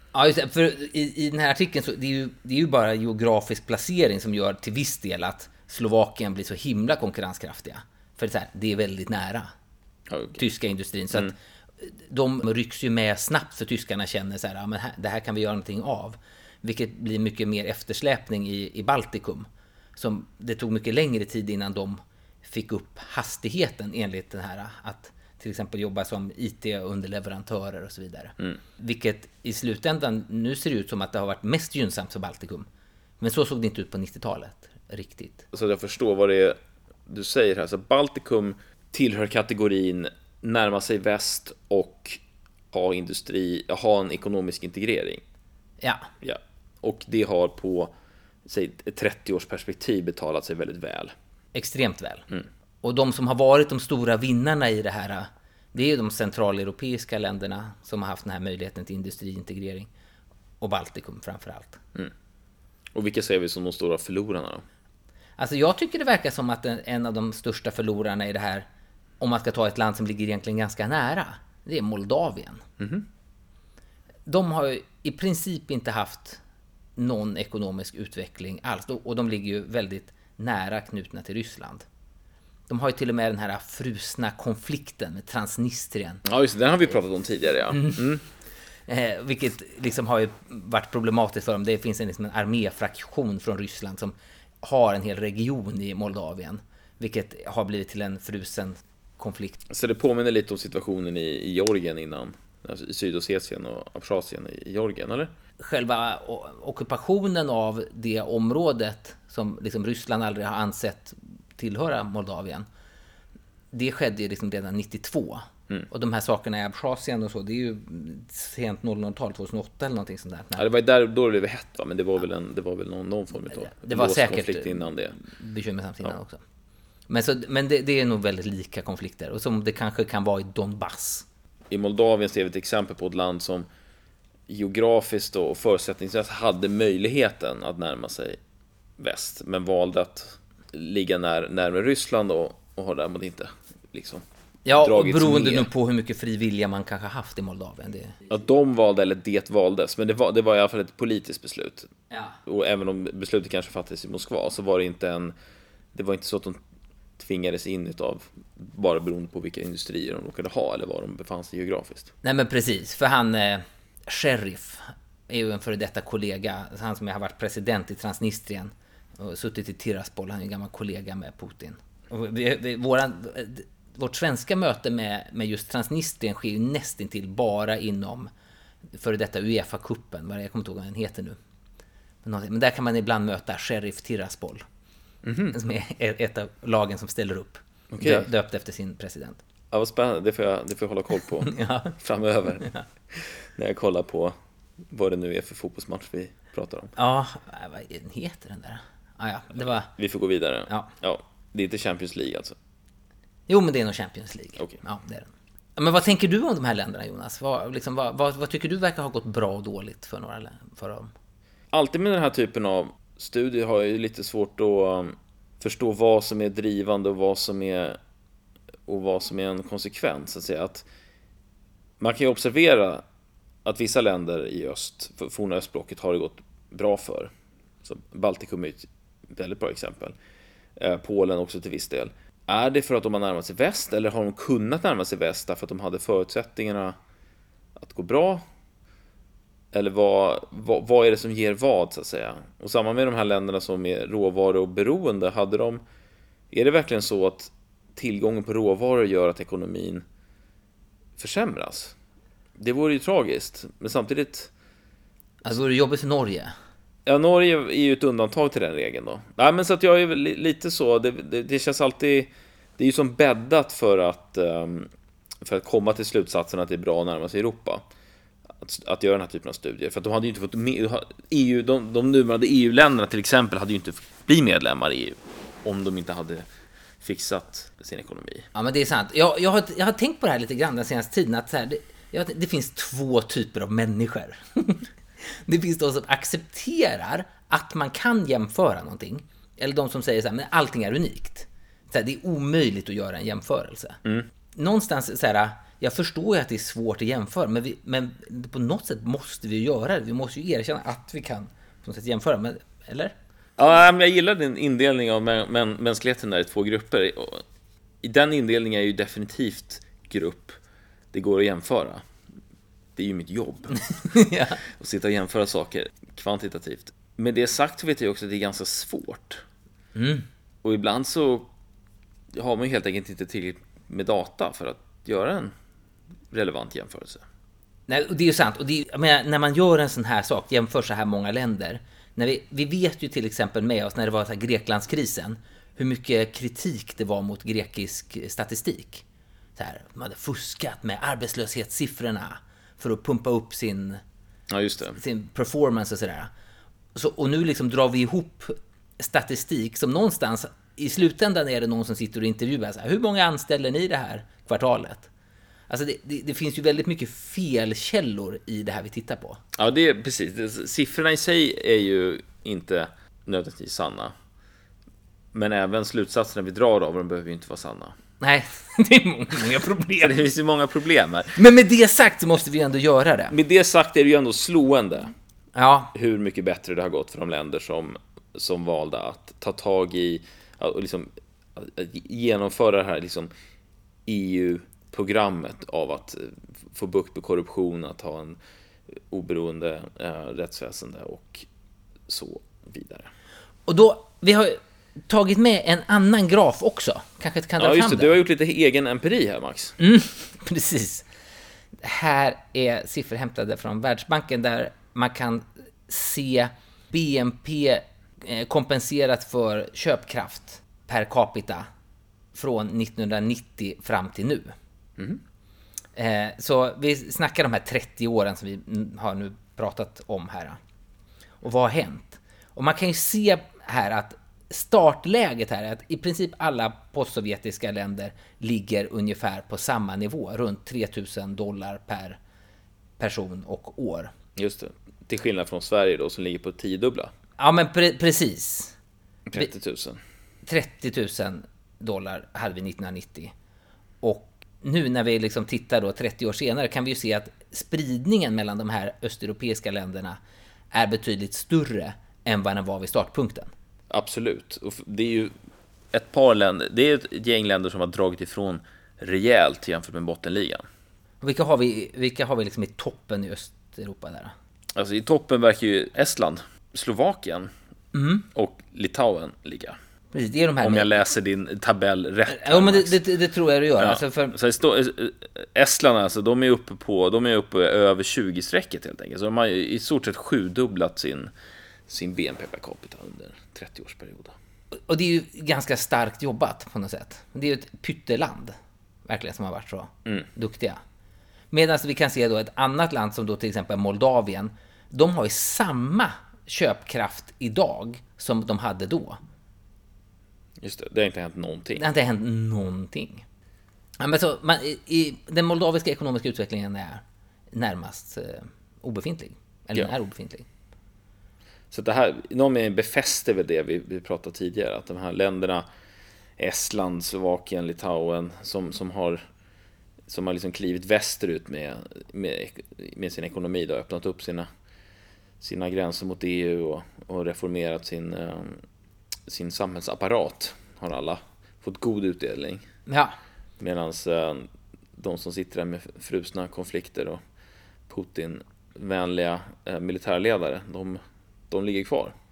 Ja, just det, för i, i den här artikeln så det är ju, det är ju bara geografisk placering som gör till viss del att Slovakien blir så himla konkurrenskraftiga. För det är, här, det är väldigt nära Okej. tyska industrin. Så att de rycks ju med snabbt för tyskarna känner så här, ja, men här, det här kan vi göra någonting av. Vilket blir mycket mer eftersläpning i, i Baltikum. Som det tog mycket längre tid innan de fick upp hastigheten enligt den här att till exempel jobba som IT-underleverantörer och så vidare. Vilket i slutändan nu ser det ut som att det har varit mest gynnsamt för Baltikum. Men så såg det inte ut på 90-talet riktigt. Så jag förstår vad det är du säger här. Så Baltikum tillhör kategorin närma sig väst och ha industri, ha en ekonomisk integrering. Ja, Ja. Och det har på säg, ett 30 års perspektiv betalat sig väldigt väl. extremt väl. Och de som har varit de stora vinnarna i det här, det är ju de centraleuropeiska länderna som har haft den här möjligheten till industriintegrering. Och Baltikum framför allt. Och vilka ser vi som de stora förlorarna då? Alltså jag tycker det verkar som att en, en av de största förlorarna i det här, om man ska ta ett land som ligger egentligen ganska nära, det är Moldavien. De har ju i princip inte haft någon ekonomisk utveckling alls. Och de ligger ju väldigt nära knutna till Ryssland. De har ju till och med den här frusna konflikten med Transnistrien. Ja, just det, den har vi pratat om tidigare. Ja. Mm. Eh, vilket liksom har ju varit problematiskt för dem. Det finns en, liksom en arméfraktion från Ryssland som har en hel region i Moldavien. Vilket har blivit till en frusen konflikt. Så det påminner lite om situationen i, i Georgien innan. Alltså i Sydossetien och Abchazien i Georgien, eller? Själva ockupationen av det området som liksom Ryssland aldrig har ansett tillhöra Moldavien. Det skedde ju liksom redan 92. Och de här sakerna i Abchazien och så, det är ju sent 00-tal, 2008 eller någonting sånt där. Ja, det var ju där då det blev hett, va? men det var väl, en, det var väl någon, någon form av Det var säkert- konflikt innan det. bekymmersamt innan också. Men, så, men det, det är nog väldigt lika konflikter och som det kanske kan vara i Donbass. I Moldavien ser vi ett exempel på ett land som geografiskt och förutsättningsmässigt hade möjligheten att närma sig väst, men valde att ligga när, närmare Ryssland och, och har därmed inte liksom Ja, och beroende nu på hur mycket fri vilja man kanske haft i Moldavien. Det, Att de valde, eller det valdes, men det var, det var i alla fall ett politiskt beslut. ja. Och även om beslutet kanske fattades i Moskva så var det inte en Det var inte så att de tvingades in utav bara beroende på vilka industrier de råkade ha eller var de befann sig geografiskt. Nej men precis, för han eh, Sheriff är ju en före detta kollega, han som har varit president i Transnistrien och suttit i Tiraspol, han är en gammal kollega med Putin. Och vi, vi, våran, eh, vårt svenska möte med, med just Transnistrien sker ju nästintill bara inom före detta Uefa-cupen, vad jag kommer inte ihåg vad den heter nu. Men, men där kan man ibland möta Sheriff Tiraspol. Som är ett av lagen som ställer upp. Dö, döpt efter sin president. Ja, vad spännande, det får jag, det får jag hålla koll på Ja. framöver. När jag kollar på vad det nu är för fotbollsmatch vi pratar om. Ja, äh, vad heter den där? Ah, ja, det var... Vi får gå vidare. Ja. ja det är inte Champions League alltså. Jo, men det är nog Champions League. Okej. Ja, det är den. Ja, Men vad tänker du om de här länderna, Jonas? Vad, liksom, vad, vad, vad tycker du verkar ha gått bra och dåligt för några för dem? Alltid med den här typen av studier har jag ju lite svårt att um, förstå vad som är drivande och vad som är och vad som är en konsekvens. Så att säga. Att man kan ju observera att vissa länder i öst, forna östblocket, har det gått bra för. Så Baltikum är ett väldigt bra exempel. Eh, Polen också till viss del. Är det för att de har närmat sig väst eller har de kunnat närma sig väst därför att de hade förutsättningarna att gå bra? Eller vad, vad, vad är det som ger vad så att säga? Och samma med de här länderna som är råvaror och beroende, hade de... Är det verkligen så att tillgången på råvaror gör att ekonomin försämras? Det vore ju tragiskt, men samtidigt... Alltså, vore det jobbigt för Norge? Ja, Norge är ju ett undantag till den regeln då. Nej, men så att jag är lite så, det, det, det känns alltid... Det är ju som bäddat för att, ehm, för att komma till slutsatsen att det är bra att närma sig Europa. Att, att göra den här typen av studier. För att de hade ju inte fått med, EU, de, de nuvarande EU-länderna till exempel hade ju inte blivit medlemmar i EU om de inte hade fixat sin ekonomi. Ja, men det är sant. Jag, jag, har, jag har tänkt på det här lite grann den senaste tiden. Att så här, det, jag, det finns två typer av människor. det finns de som accepterar att man kan jämföra någonting. Eller de som säger så här, men allting är unikt. Så här, det är omöjligt att göra en jämförelse. Någonstans så här, jag förstår ju att det är svårt att jämföra, men, vi, men på något sätt måste vi göra det. Vi måste ju erkänna att vi kan på något sätt jämföra. Men, eller? Ja, men jag gillar din indelning av mä- mä- mänskligheten där i två grupper. I den indelningen är ju definitivt grupp det går att jämföra. det är ju mitt jobb. ja. och sitta och jämföra saker kvantitativt. Med det sagt så vet jag också att det är ganska svårt. Och ibland så har man ju helt enkelt inte tillräckligt med data för att göra en relevant jämförelse. Nej, och det är ju sant. Och är, menar, när man gör en sån här sak, jämför så här många länder. När vi, vi vet ju till exempel med oss när det var så här Greklandskrisen, hur mycket kritik det var mot grekisk statistik. Så här, de hade fuskat med arbetslöshetssiffrorna för att pumpa upp sin, Ja, sin performance och sådär. Så, och nu liksom drar vi ihop statistik som någonstans i slutändan är det någon som sitter och intervjuar. Så här, Hur många anställer ni det här kvartalet? Alltså det, det, det finns ju väldigt mycket felkällor i det här vi tittar på. Ja, det är precis. Siffrorna i sig är ju inte nödvändigtvis sanna. Men även slutsatserna vi drar av dem behöver ju inte vara sanna. Nej, det är många, många Det problem. finns ju många problem här. Men med det sagt så måste vi ändå göra det. Med det sagt är det ju ändå slående Ja, hur mycket bättre det har gått för de länder som, som valde att ta tag i och liksom genomföra det här liksom EU-programmet av att eh, få bukt med korruption, att ha en oberoende eh, rättsväsende och så vidare. och då, vi har tagit med en annan graf också. Kanske kan dra Ja, just det. Du har gjort lite egen empiri här, Max. Precis. Det här är siffror hämtade från Världsbanken där man kan se BNP eh, kompenserat för köpkraft per capita från 1990 fram till nu. Eh, Så vi snackar de här 30 åren som vi mm, har nu pratat om här. Och vad har hänt? Och man kan ju se här att startläget här är att i princip alla postsovjetiska länder ligger ungefär på samma nivå, runt 3000 dollar per person och år. Just det. Till skillnad från Sverige då, som ligger på tiodubbla. Ja, men pre- precis. 30 000. 30 000 dollar hade vi 1990. Och nu när vi liksom tittar då 30 år senare kan vi ju se att spridningen mellan de här östeuropeiska länderna är betydligt större än vad den var vid startpunkten. Absolut. Och det är ju ett par länder, det är ett gäng länder som har dragit ifrån rejält jämfört med bottenligan. Vilka har vi, vilka har vi liksom i toppen i Östeuropa där? Alltså i toppen verkar ju Estland, Slovakien och Litauen ligga. Precis, det är de här Om jag läser din tabell rätt. Ja, men det, det, det tror jag du gör. Ja. Alltså för, Så står, Estland alltså, de är uppe på, de är uppe över 20-strecket helt enkelt. Så de har i stort sett sjudubblat sin, sin BNP per capita under 30-årsperiod. och det är ju ganska starkt jobbat på något sätt. Det är ju ett pytteland, verkligen, som har varit så duktiga. Medan vi kan se då ett annat land som då till exempel Moldavien. De har ju samma köpkraft idag som de hade då. Just det, det har inte hänt någonting. Det har inte hänt någonting. Ja, men så, man, i, i, den moldaviska ekonomiska utvecklingen är närmast eh, obefintlig. Eller Ja. är obefintlig. Så det här, någon mening befäster väl det vi, vi pratade tidigare, att de här länderna Estland, Slovakien, Litauen som, som har som har liksom klivit västerut med, med, med sin ekonomi, då, öppnat upp sina, sina gränser mot EU och, och reformerat sin, eh, sin samhällsapparat, har alla fått god utdelning. Ja, Medan de som sitter där med frusna konflikter och Putin-vänliga eh, militärledare, de, de ligger kvar.